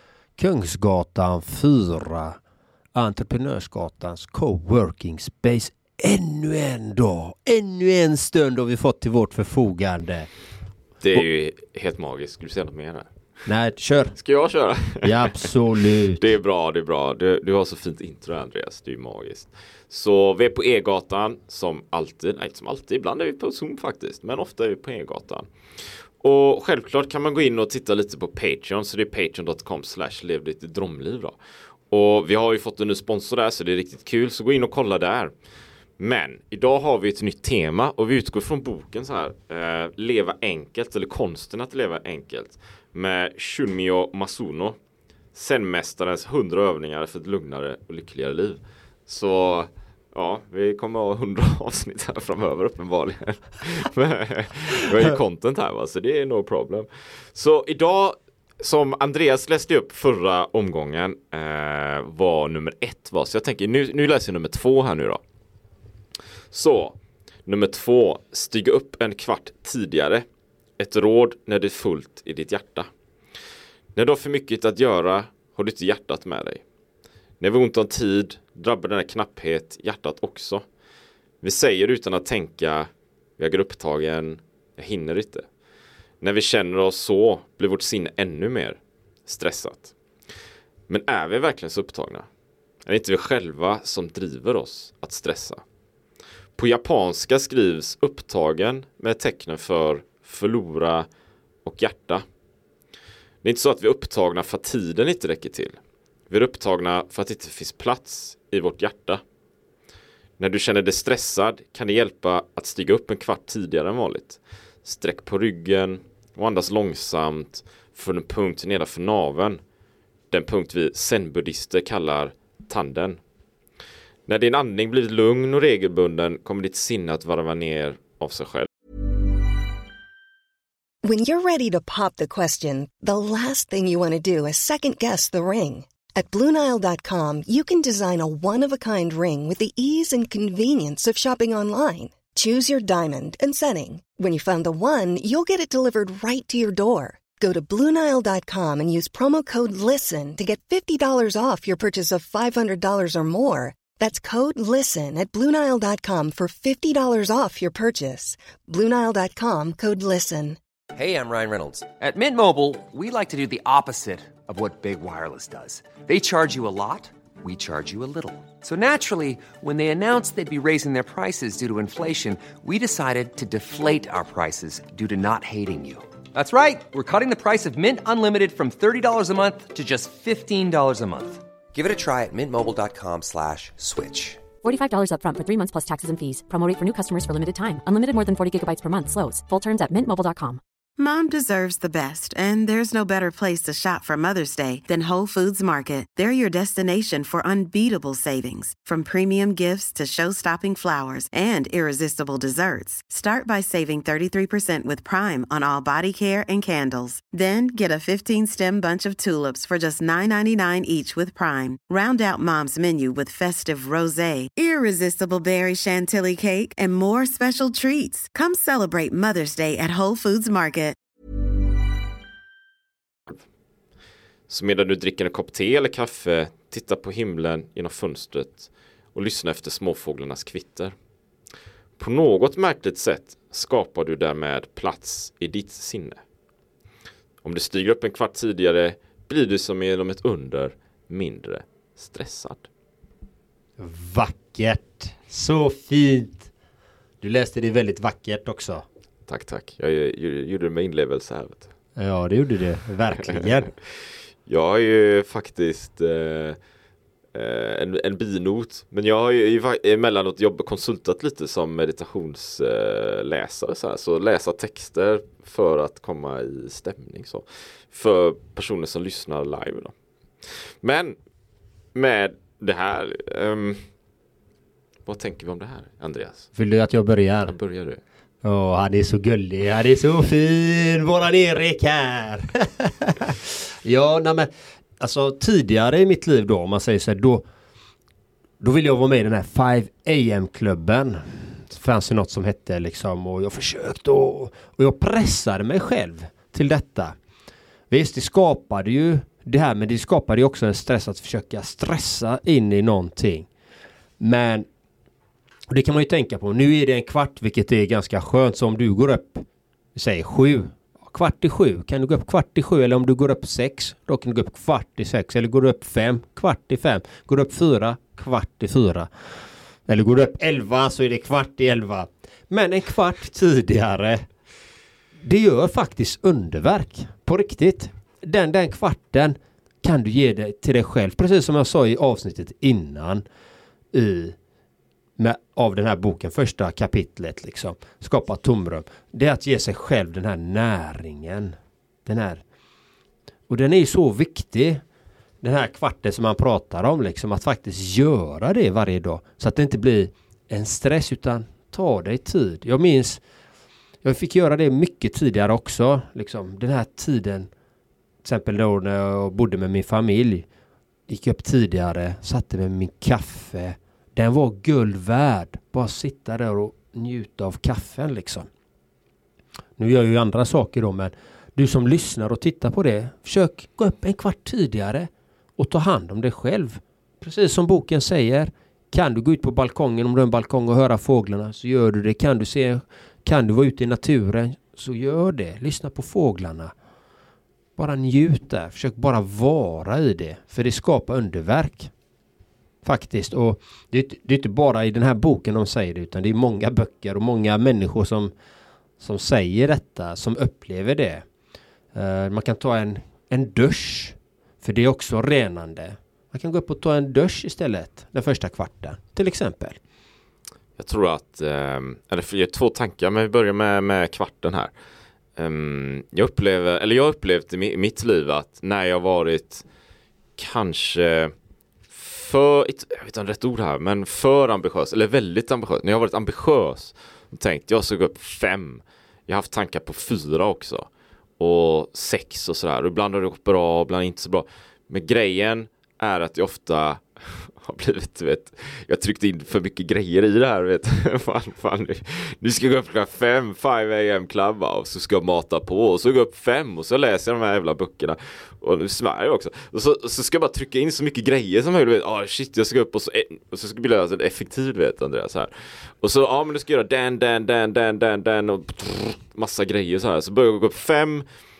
Kungsgatan 4, Entreprenörsgatans coworking space. Ännu en dag, ännu en stund har vi fått till vårt förfogande. Det är ju helt magiskt. Skulle du säga något mer? Här? Nej, kör! Ska jag köra? Ja, absolut. det är bra, det är bra. Du, du har så fint intro Andreas. Det är ju magiskt. Så vi är på E-gatan som alltid. Nej, inte som alltid. Ibland är vi på Zoom faktiskt. Men ofta är vi på E-gatan. Och självklart kan man gå in och titta lite på Patreon. Så det är patreon.com slash lev ditt drömliv då. Och vi har ju fått en ny sponsor där så det är riktigt kul. Så gå in och kolla där. Men idag har vi ett nytt tema och vi utgår från boken så här. Eh, leva enkelt eller konsten att leva enkelt. Med Shunmyo Masuno. Zenmästarens 100 övningar för ett lugnare och lyckligare liv. Så ja, vi kommer ha 100 avsnitt här framöver uppenbarligen. vi har ju content här va, så det är no problem. Så idag som Andreas läste upp förra omgången eh, var nummer ett va? Så jag tänker nu, nu läser jag nummer två här nu då. Så, nummer två, stiga upp en kvart tidigare. Ett råd när det är fullt i ditt hjärta. När du har för mycket att göra har du inte hjärtat med dig. När vi har ont om tid drabbar denna knapphet hjärtat också. Vi säger utan att tänka, jag är upptagen, jag hinner inte. När vi känner oss så blir vårt sinne ännu mer stressat. Men är vi verkligen så upptagna? Är det inte vi själva som driver oss att stressa? På japanska skrivs upptagen med tecknen för förlora och hjärta. Det är inte så att vi är upptagna för att tiden inte räcker till. Vi är upptagna för att det inte finns plats i vårt hjärta. När du känner dig stressad kan det hjälpa att stiga upp en kvart tidigare än vanligt. Sträck på ryggen och andas långsamt från en punkt nedanför naveln. Den punkt vi zen-buddhister kallar tanden. När din andning blir lugn och regelbunden kommer ditt sinne att varva ner av sig själv. When you're ready to pop the question, the last thing you want to do is second guess the ring. At BlueNile.com you can design a one-of-a-kind ring with the ease and convenience of shopping online. Choose your diamond and setting. When you find the one, you'll get it delivered right to your door. Go to Bluenile.com and use promo code LISTEN to get $50 off your purchase of $500 or more. That's code LISTEN at Bluenile.com for $50 off your purchase. Bluenile.com code LISTEN. Hey, I'm Ryan Reynolds. At Mint Mobile, we like to do the opposite of what Big Wireless does. They charge you a lot, we charge you a little. So naturally, when they announced they'd be raising their prices due to inflation, we decided to deflate our prices due to not hating you. That's right. We're cutting the price of Mint Unlimited from $30 a month to just $15 a month. Give it a try at mintmobile.com slash switch. $45 upfront for three months plus taxes and fees. Promo for new customers for limited time. Unlimited more than 40 gigabytes per month. Slows. Full terms at mintmobile.com. Mom deserves the best, and there's no better place to shop for Mother's Day than Whole Foods Market. They're your destination for unbeatable savings, from premium gifts to show-stopping flowers and irresistible desserts. Start by saving 33% with Prime on all body care and candles. Then get a 15-stem bunch of tulips for just $9.99 each with Prime. Round out Mom's menu with festive rosé, irresistible berry chantilly cake, and more special treats. Come celebrate Mother's Day at Whole Foods Market. Så medan du dricker en kopp te eller kaffe, titta på himlen genom fönstret och lyssna efter småfåglarnas kvitter. På något märkligt sätt skapar du därmed plats i ditt sinne. Om du stiger upp en kvart tidigare blir du som genom ett under mindre stressad. Vackert! Så fint! Du läste det väldigt vackert också. Tack, tack. Jag, jag, jag gjorde det med inlevelse här. Ja, det gjorde det. Verkligen. Jag har ju faktiskt eh, eh, en, en binot, men jag har ju emellanåt jobbat konsultat lite som meditationsläsare så, här, så läsa texter för att komma i stämning så. För personer som lyssnar live då. Men med det här um, Vad tänker vi om det här Andreas? Vill du att jag börjar? Jag börjar du. Oh, han är så gullig. Han är så fin, våran Erik här. ja, nej men alltså tidigare i mitt liv då, om man säger så här, då då ville jag vara med i den här 5 AM klubben. Det fanns ju något som hette liksom och jag försökte och, och jag pressade mig själv till detta. Visst, det skapade ju det här men det skapade ju också en stress att försöka stressa in i någonting. Men och det kan man ju tänka på. Nu är det en kvart vilket är ganska skönt. Så om du går upp, säg sju, kvart i sju. Kan du gå upp kvart i sju eller om du går upp sex. Då kan du gå upp kvart i sex. Eller går du upp fem, kvart i fem. Går du upp fyra, kvart i fyra. Eller går du upp elva så är det kvart i elva. Men en kvart tidigare. Det gör faktiskt underverk. På riktigt. Den, den kvarten kan du ge dig till dig själv. Precis som jag sa i avsnittet innan. I med, av den här boken, första kapitlet liksom. Skapa tomrum. Det är att ge sig själv den här näringen. Den här. Och den är ju så viktig. Den här kvarten som man pratar om liksom. Att faktiskt göra det varje dag. Så att det inte blir en stress utan ta dig tid. Jag minns jag fick göra det mycket tidigare också. Liksom den här tiden. Till exempel då när jag bodde med min familj. Gick upp tidigare, satte mig med min kaffe den var guld värd. Bara sitta där och njuta av kaffen liksom. Nu gör jag ju andra saker då men du som lyssnar och tittar på det. Försök gå upp en kvart tidigare och ta hand om dig själv. Precis som boken säger. Kan du gå ut på balkongen om du har en balkong och höra fåglarna så gör du det. Kan du se kan du vara ute i naturen så gör det. Lyssna på fåglarna. Bara njut där. Försök bara vara i det. För det skapar underverk. Faktiskt. Och det, det är inte bara i den här boken de säger det utan det är många böcker och många människor som, som säger detta, som upplever det. Uh, man kan ta en, en dusch. För det är också renande. Man kan gå upp och ta en dusch istället den första kvarten till exempel. Jag tror att, ehm, eller jag har två tankar men vi börjar med, med kvarten här. Ehm, jag upplever, eller jag har upplevt i mitt liv att när jag varit kanske för, jag vet inte om det är rätt ord här, men för ambitiös, eller väldigt ambitiös. När jag har varit ambitiös och tänkt, jag ska gå upp fem. Jag har haft tankar på fyra också. Och sex och sådär. Och ibland har det gått bra, ibland inte så bra. Men grejen är att jag ofta har blivit, du vet, jag tryckte in för mycket grejer i det här, vet. fan, fan, nu ska jag gå upp klockan fem, 5 am club och så ska jag mata på och så går jag upp fem och så läser jag de här jävla böckerna och nu svär jag också. Och så, och så ska jag bara trycka in så mycket grejer som möjligt, ah oh, shit jag ska upp och så, eh, och så ska jag bli alltså effektiv vet Andreas här. Och så, ja ah, men du ska göra den, den, den, den, den, den och massa grejer så här. Så börjar jag gå upp fem